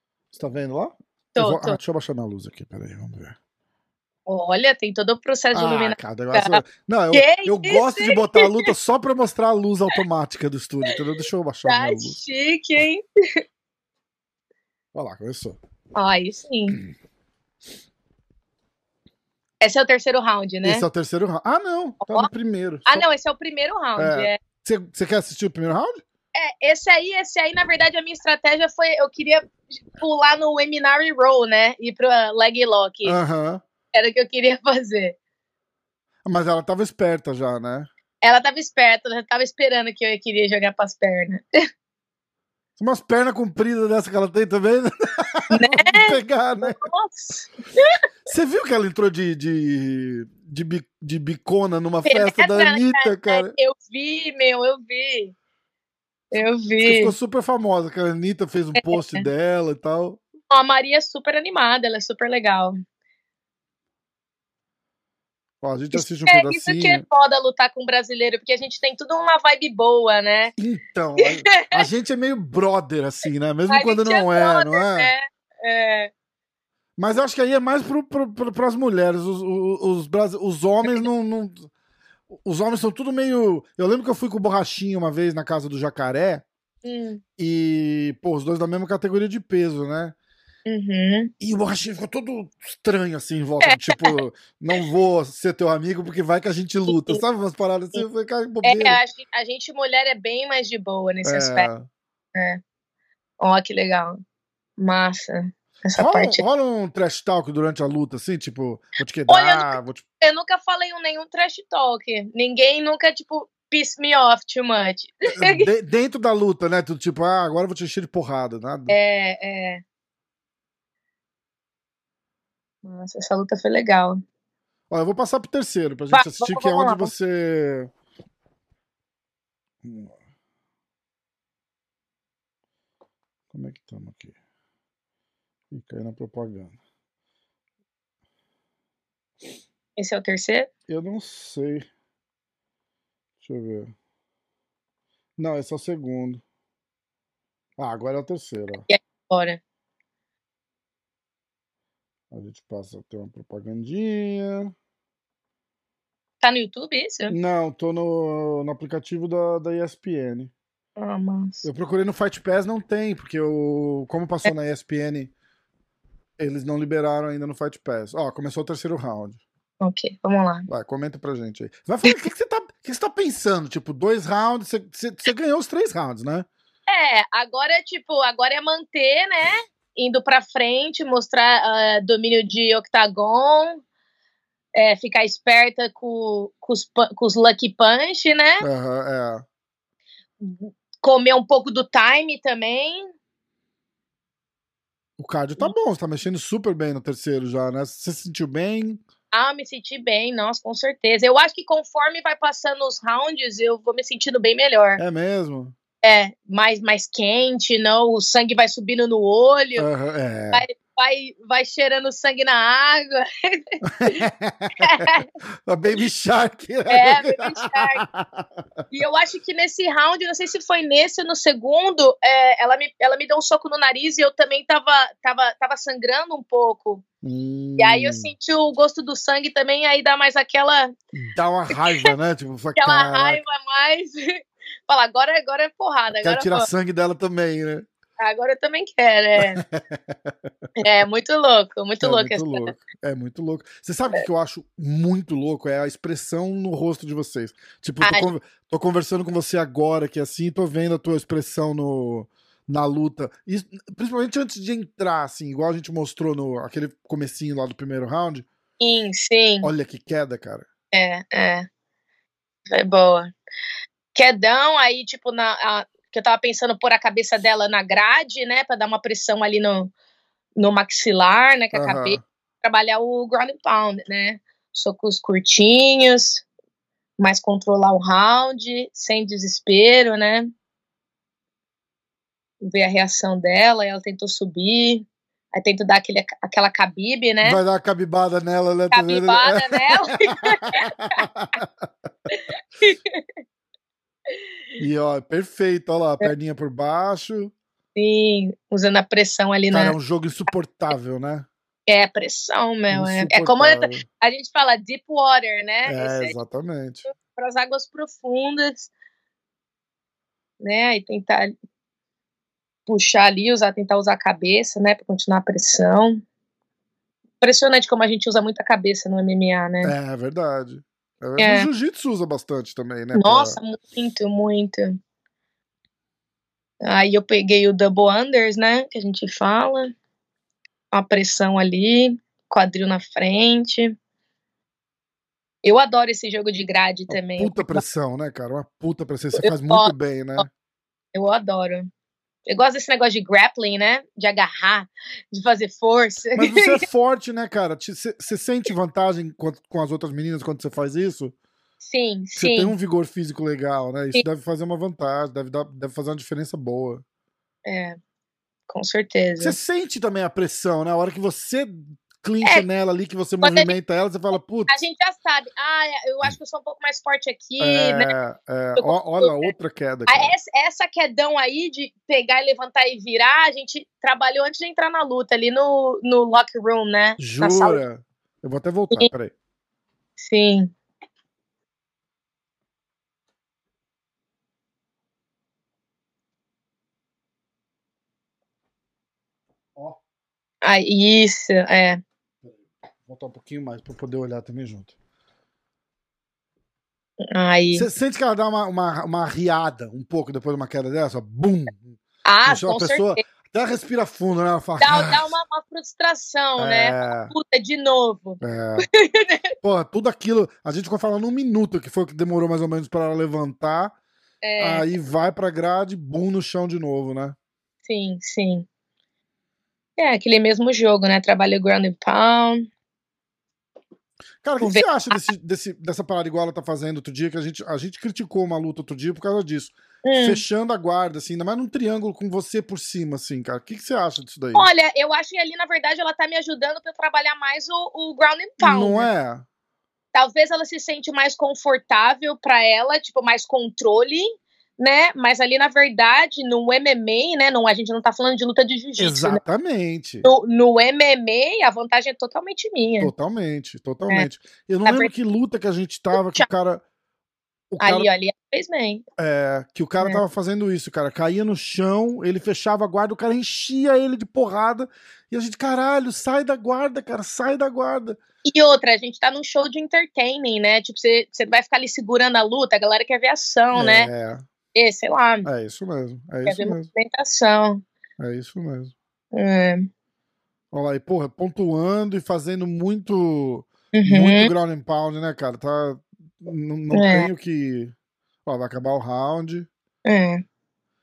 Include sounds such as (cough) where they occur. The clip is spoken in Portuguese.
Você tá vendo lá? Eu Tô, vou- tô. Ah, deixa eu baixar minha luz aqui, peraí, vamos ver. Olha, tem todo o processo de Ah, iluminação. cara, agora você- Não, eu, Que eu gosto de botar a luta só pra mostrar a luz automática do estúdio, entendeu? Deixa eu baixar a Tá minha luz. chique, hein? Olha lá, começou. Aí sim. Esse é o terceiro round, né? Esse é o terceiro round. Ah, não, tá Ó. no primeiro. Ah, Só- não, esse é o primeiro round. É. Você você quer assistir o primeiro round? É, esse aí, esse aí, na verdade, a minha estratégia foi. Eu queria pular no Eminary Roll, né? Ir pro Leg Lock. Aham. Era o que eu queria (laughs) fazer. Mas ela tava esperta já, né? Ela tava esperta, ela tava esperando que eu queria jogar pras pernas. Umas pernas compridas dessa que ela tem também, (laughs) né? Pra pegar, né? Nossa! Você viu que ela entrou de, de, de, bi- de bicona numa Pelada, festa da Anitta, cara? Eu vi, meu, eu vi. Eu Que vi. ficou super famosa, que a Anitta fez um É. post dela e tal. Ó, A Maria é super animada, ela é super legal. Ó, a gente Isso assiste um É isso que é pedacinho. foda lutar com um brasileiro, porque a gente tem tudo uma vibe boa, né? Então, a, a (laughs) gente é meio brother, assim, né? Mesmo A quando gente é não é, não brother, é? né? É, Mas eu acho que aí é mais pro, pro, pro, pras mulheres. Os, os, os, brasi- os homens não, não- Os homens são tudo meio. Eu lembro que eu fui com o Borrachinho uma vez na casa do Jacaré. Hum, E, pô, os dois da mesma categoria de peso, né? uhum. E o Borrachinho ficou todo estranho, assim, em volta. É. Tipo, não vou ser teu amigo porque vai que a gente luta. Sabe umas paradas assim? Eu falei, cara, que É, bobeira. a, gente, a gente mulher é bem mais de boa nesse aspecto. É. Ó, que legal. Massa. Essa Rola, parte. rola um trash talk durante a luta, assim, tipo, vou te quebrar, vou te... Eu nunca falei um, nenhum trash talk. Ninguém nunca, tipo, piss me off too much. eh, De- dentro da luta, né? Tudo tipo, ah, agora eu vou te encher de porrada, nada. É, é. Nossa, essa luta foi legal. Ó, eu vou passar pro terceiro pra gente Vai, assistir, vamos- que é vamos onde lá, vamos. você. Hum. Como é que estamos aqui? Ih, caiu na propaganda. Esse é o terceiro? Eu não sei. Deixa eu ver. Não, esse é o segundo. Ah, agora é o terceiro. ó. Bora. A gente passa a ter uma propagandinha. Tá no YouTube isso? Não, tô no, no aplicativo da, da ESPN. Ah, massa. Eu procurei no Fight Pass, não tem, porque o como passou na ESPN, eles não liberaram ainda no Fight Pass. Ó, começou o terceiro round. Ok, vamos lá. Vai, comenta pra gente aí. Vai falar o que, que você tá, o que você tá pensando? Tipo, dois rounds, você- você você ganhou os três rounds, né? É, agora é tipo, agora é manter, né? Indo pra frente, mostrar ah, domínio de octagon, é, ficar esperta com, com, os, pu- com os lucky punch, né? Aham, é. Comer um pouco do time também. O cardio Hum. tá bom, você tá mexendo super bem no terceiro já, né? Você se sentiu bem? Ah, me senti bem, nossa, com certeza. Eu acho que conforme vai passando os rounds, eu vou me sentindo bem melhor. É mesmo? É, mais, mais quente, não? O sangue vai subindo no olho. Aham, é. vai, vai cheirando sangue na água. a Baby Shark. (laughs) (laughs) É, Baby Shark. E eu acho que nesse round, não sei se foi nesse ou no segundo, é, ela, me, ela me deu um soco no nariz e eu também tava, tava, tava sangrando um pouco. Hum. E aí eu senti o gosto do sangue também, aí dá mais aquela. Dá uma raiva, né? Tipo, aquela caraca. raiva mais. (laughs) Fala, agora, agora é porrada. Quer tirar porra. sangue dela também, né? Agora eu também quero, é. é muito louco, muito é louco muito louco, coisa. É muito louco. Você sabe o é. que eu acho muito louco? É a expressão no rosto de vocês. Tipo, tô, con tô, conversando com você agora aqui assim, tô vendo a tua expressão no, na luta. E, principalmente antes de entrar, assim, igual a gente mostrou no aquele comecinho lá do primeiro round. Sim, sim. Olha que queda, cara. É, é. Foi boa. Quedão, aí, tipo, na, a que eu tava pensando pôr a cabeça dela na grade, né, para dar uma pressão ali no, no maxilar, né, que a uhum. cabeça, trabalhar o ground and pound, né, socos curtinhos, mas controlar o round, sem desespero, né, ver a reação dela, ela tentou subir, aí tento dar aquele, aquela cabibe, né, vai dar uma cabibada nela, né, cabibada tá nela, E ó, perfeito, ó É. lá, perninha por baixo. Sim, usando a pressão ali Cara, na. É um jogo insuportável, né? É, pressão, meu. né? É, é como a gente fala deep water, né? É, exatamente. É para as águas profundas, né? E tentar puxar ali, usar, tentar usar a cabeça, né? Para continuar a pressão. Impressionante como a gente usa muito a cabeça no MMA, né? É, verdade. É. No jiu-jitsu usa bastante também, né? Nossa, pra... muito, muito. Aí eu peguei o double unders, né? Que a gente fala. A pressão ali, quadril na frente. Eu adoro esse jogo de grade Uma também. Puta pressão, né, cara? Uma puta pressão. Você eu faz adoro, muito bem, (laughs) né? Eu adoro. Eu gosto desse negócio de grappling, né? De agarrar, de fazer força. Mas você é forte, né, cara? Você sente vantagem com, com, as outras meninas quando você faz isso? (laughs) Sim, cê sim. Você tem um vigor físico legal, né? Isso sim. deve fazer uma vantagem, deve, dar, deve fazer uma diferença boa. É, com certeza. Você sente também a pressão, né? A hora que você clincha é, nela ali, que você movimenta gente, ela, você fala, puta. A gente já sabe, ah, eu acho que eu sou um pouco mais forte aqui, é, né? Ah, é? Tá É, olha a outra queda. Cara. Essa, essa quedão aí de pegar e levantar e virar, a gente trabalhou antes de entrar na luta ali no, no locker room, né? Jura? Eu vou até voltar, Sim. peraí. Sim. Oh. Ah, isso, é voltar um pouquinho mais para poder olhar também junto. Aí. Você sente que ela dá uma, uma, uma riada um pouco depois de uma queda dessa? Bum! Ah, Deixa com pessoa, certeza. Até respira fundo, né? Ela fala, dá, ah, (laughs) dá uma, uma frustração, é... né? Puta, de novo. É. Porra, tudo aquilo. A gente ficou falando um minuto, que foi o que demorou mais ou menos para ela levantar. É... Aí vai pra grade, bum no chão de novo, né? Sim, sim. É, aquele mesmo jogo, né? Trabalho ground and pound. Cara, o que, você acha desse, desse, dessa parada igual ela tá fazendo outro dia? Que a gente, a gente criticou uma luta outro dia por causa disso. Hum. Fechando a guarda, assim, ainda mais num triângulo com você por cima, assim, cara. O que, que você acha disso daí? Olha, eu acho que ali, na verdade, ela tá me ajudando pra eu trabalhar mais o, o ground and pound. Não né? é? Talvez ela se sente mais confortável pra ela, tipo, mais controle, né? Mas ali, na verdade, no MMA, né? Não, a gente não tá falando de luta de jiu-jitsu. Exatamente. Né? No, no, MMA, a vantagem é totalmente minha. Totalmente, totalmente. É. Eu não na lembro verdade... que luta que a gente tava, que o cara. O ali, cara, ali, fez bem. É, que o cara é. tava fazendo isso, cara. Caía no chão, ele fechava a guarda, o cara enchia ele de porrada. E a gente, caralho, sai da guarda, cara, sai da guarda. E outra, a gente tá num show de entertaining, né? Tipo, você vai ficar ali segurando a luta, a galera quer ver ação, é. Então, né? É é, sei lá. É isso mesmo. É isso mesmo. Movimentação. É isso mesmo. É. Olha lá, e porra, pontuando e fazendo muito, uhum. muito ground and pound, né, cara? Tá, não, não é. tenho que. Ó, vai acabar o round. É.